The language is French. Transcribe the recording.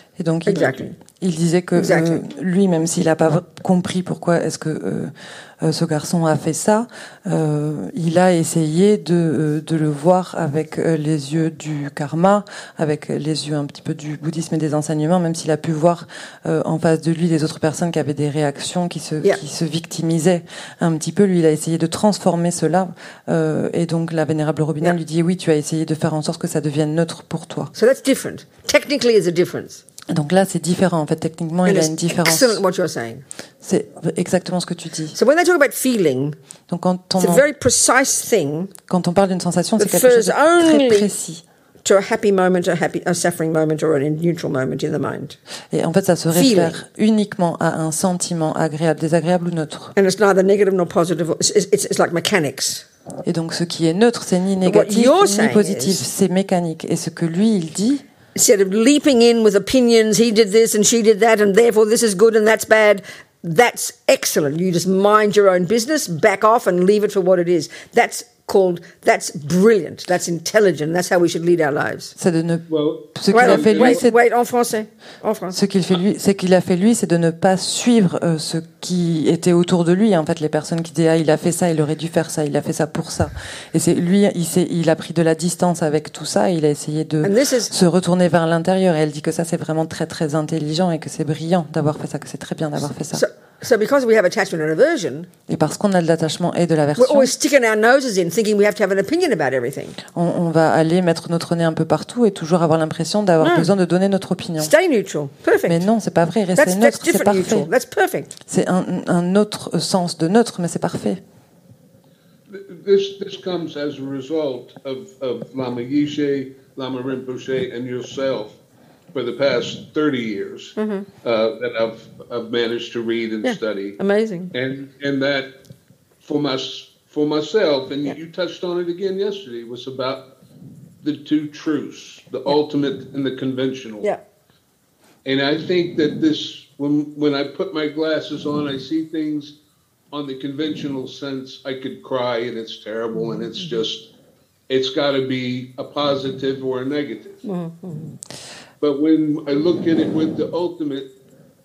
Et donc, il, Exactly. il disait que euh, Exactly. lui, même s'il n'a pas v- compris pourquoi est-ce que euh, euh, ce garçon a fait ça, euh, il a essayé de, euh, de le voir avec euh, les yeux du karma, avec les yeux un petit peu du bouddhisme et des enseignements, même s'il a pu voir euh, en face de lui des autres personnes qui avaient des réactions, qui se, Yeah. qui se victimisaient un petit peu. Lui, il a essayé de transformer cela. euh, et donc, la vénérable Robina Yeah. lui dit, oui, tu as essayé de faire en sorte que ça devienne neutre pour toi. So that's different. Technically, it's a difference. Donc là, c'est différent. En fait, techniquement, il And y a it's une différence. excellent what you're saying. C'est exactement ce que tu dis. So when they talk about feeling, Donc quand it's a on, very precise thing quand on parle d'une sensation, c'est The quelque chose de first très only- précis. to a happy moment, a happy, a suffering moment, or a neutral moment in the mind. Et en fait, ça se Feeling. réfère uniquement à un sentiment agréable, désagréable ou neutre. And it's neither negative nor positive. It's, it's, it's like mechanics. Et donc, ce qui est neutre, c'est ni what négatif you're ni saying positif, is- c'est mécanique. Et ce que lui, il dit, Instead of leaping in with opinions, he did this and she did that, and therefore this is good and that's bad. That's excellent. You just mind your own business, back off, and leave it for what it is. That's called. That's brilliant. That's intelligent. That's how we should lead our lives. c'est de ne Well, ce qu'il Wait, a on- fait lui, wait, c'est wait, en français, en français. ce qu'il fait lui, c'est qu'il a fait lui, c'est de ne pas suivre euh, ce qui était autour de lui. En fait, les personnes qui disaient ah il a fait ça, il aurait dû faire ça, il a fait ça pour ça. Et c'est lui, il s'est- il a pris de la distance avec tout ça. Et il a essayé de And this is- se retourner vers l'intérieur. Et elle dit que ça c'est vraiment très très intelligent et que c'est brillant d'avoir fait ça, que c'est très bien d'avoir fait ça. So, so because we have attachment and aversion, Et parce qu'on a de l'attachement et de we're l'aversion, always sticking our noses in thinking we have to have an opinion about everything. On, on va aller mettre notre nez un peu partout et toujours avoir l'impression d'avoir Ouais. besoin de donner notre opinion. Stay neutral. Perfect. Mais non, c'est pas vrai. Rester that's, that's neutre, c'est different neutral. parfait. That's perfect. C'est un, un autre sens de neutre, mais c'est parfait. This this comes as a result of, of Lama Yeshe, Lama Rinpoche, and yourself for the past thirty years uh, that I've I've managed to read and Yeah. study, Amazing. and and that for my for myself, and you touched on it again yesterday, was about the two truths, the ultimate and the conventional. Yeah. And I think that this, when when I put my glasses on, I see things on the conventional sense. I could cry, and it's terrible, and it's Mm-hmm. just, it's got to be a positive or a negative. Mm-hmm. But when I look at it with the ultimate,